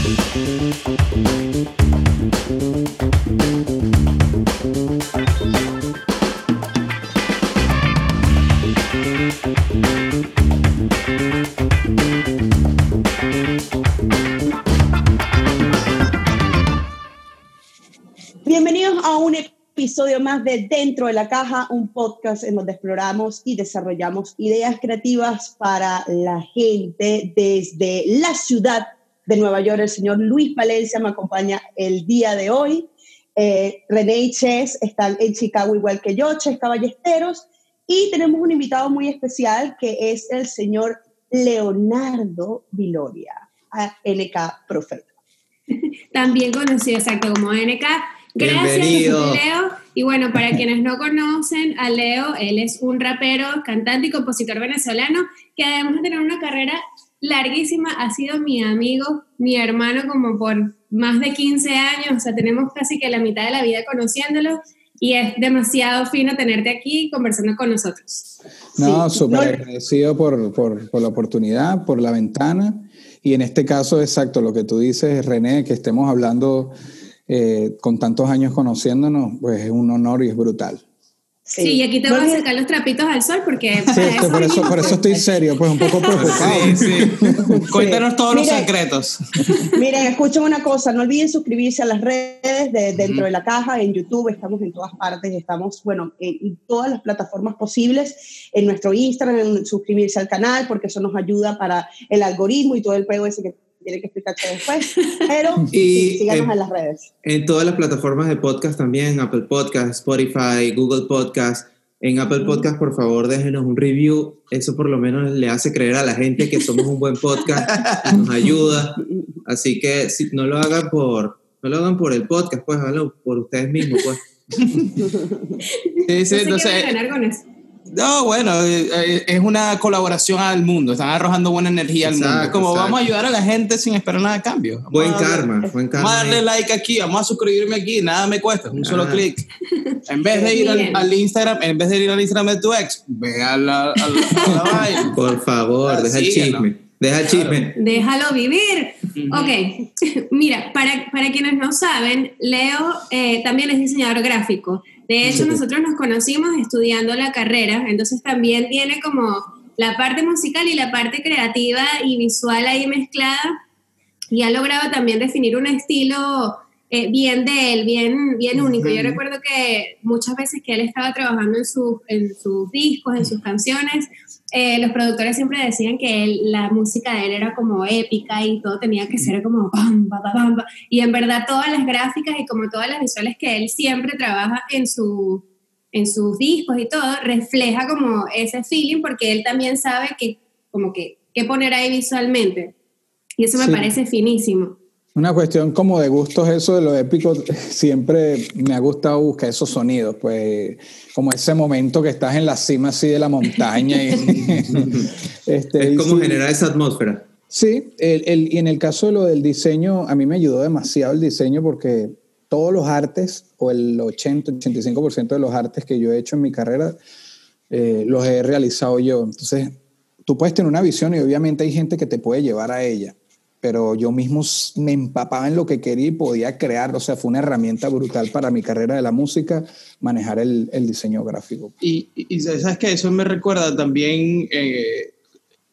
Dentro de la Caja, un podcast en donde exploramos y desarrollamos ideas creativas para la gente desde la ciudad de Nueva York. El señor Luis Valencia me acompaña el día de hoy. Eh, René y Ches están en Chicago igual que yo, Ches. Y tenemos un invitado muy especial que es el señor Leonardo Viloria, NK Profeta. También conocido exacto como NK. Gracias, Bienvenido. Leo. Y bueno, para quienes no conocen a Leo, él es un rapero, cantante y compositor venezolano que además de tener una carrera larguísima, ha sido mi amigo, mi hermano como por más de 15 años, o sea, tenemos casi que la mitad de la vida conociéndolo y es demasiado fino tenerte aquí conversando con nosotros. No, Sí. súper No- agradecido por, por, por la oportunidad, por la ventana. Y en este caso, exacto, lo que tú dices, René, que estemos hablando eh, con tantos años conociéndonos, pues es un honor y es brutal. Sí, y aquí te voy a sacar los trapitos al sol porque Sí, para es que por, eso, por eso estoy serio, pues un poco preocupado. Sí, sí. Cuéntanos todos los secretos. Miren, escuchen una cosa, no olviden suscribirse a las redes de Dentro de la Caja, en YouTube, estamos en todas partes, estamos, bueno, en, en todas las plataformas posibles, en nuestro Instagram, en suscribirse al canal, porque eso nos ayuda para el algoritmo y todo el juego ese que tiene que explicarte después, pero Y, síganos en las redes. En todas las plataformas de podcast también, Apple Podcast, Spotify, Google Podcast. En Apple Podcast, por favor, déjenos un review. Eso por lo menos le hace creer a la gente que somos un buen podcast y nos ayuda. Así que si no lo hagan por, no lo hagan por el podcast, pues háganlo por ustedes mismos, pues. Sí, sí, No sé qué entonces, van a ganar con eso. No, bueno, eh, eh, es una colaboración al mundo, están arrojando buena energía al mundo. Exacto, Como exacto. vamos a ayudar a la gente sin esperar nada a cambio. Vamos Buen a- karma, buen Vamos a karma. darle like aquí, vamos a suscribirme aquí, nada me cuesta, un solo Ah. clic. En vez de ir al, al Instagram, en vez de ir al Instagram de tu ex, ve a la, a la- a la vaina. Por favor, deja el chisme. Deja el chisme. Déjalo vivir. Ok, mira, para, para quienes no saben, Leo eh, también es diseñador gráfico. De hecho, nosotros nos conocimos estudiando la carrera, entonces también tiene como la parte musical y la parte creativa y visual ahí mezclada y ha logrado también definir un estilo eh, bien de él, bien, bien único. Yo recuerdo que muchas veces que él estaba trabajando en, sus en sus discos, en sus canciones, eh, los productores siempre decían que él- la música de él era como épica y todo tenía que ser como pa, pa, pam, pa. y en verdad todas las gráficas y como todas las visuales que él siempre trabaja en su en sus discos y todo refleja como ese feeling porque él también sabe que como que qué poner ahí visualmente y eso me Sí. parece finísimo Una cuestión como de gustos, eso de lo épico, siempre me ha gustado buscar esos sonidos, pues como ese momento que estás en la cima así de la montaña. Y, este, Es como sí, generar esa atmósfera. Sí, el, el- y en el caso de lo del diseño, a mí me ayudó demasiado el diseño porque todos los artes, o el 80, 85% de los artes que yo he hecho en mi carrera, eh, los he realizado yo. Entonces, tú puedes tener una visión y obviamente hay gente que te puede llevar a ella, pero yo mismo me empapaba en lo que quería y podía crear, o sea, fue una herramienta brutal para mi carrera de la música, manejar el, el diseño gráfico. Y, y- sabes que eso me recuerda también. eh,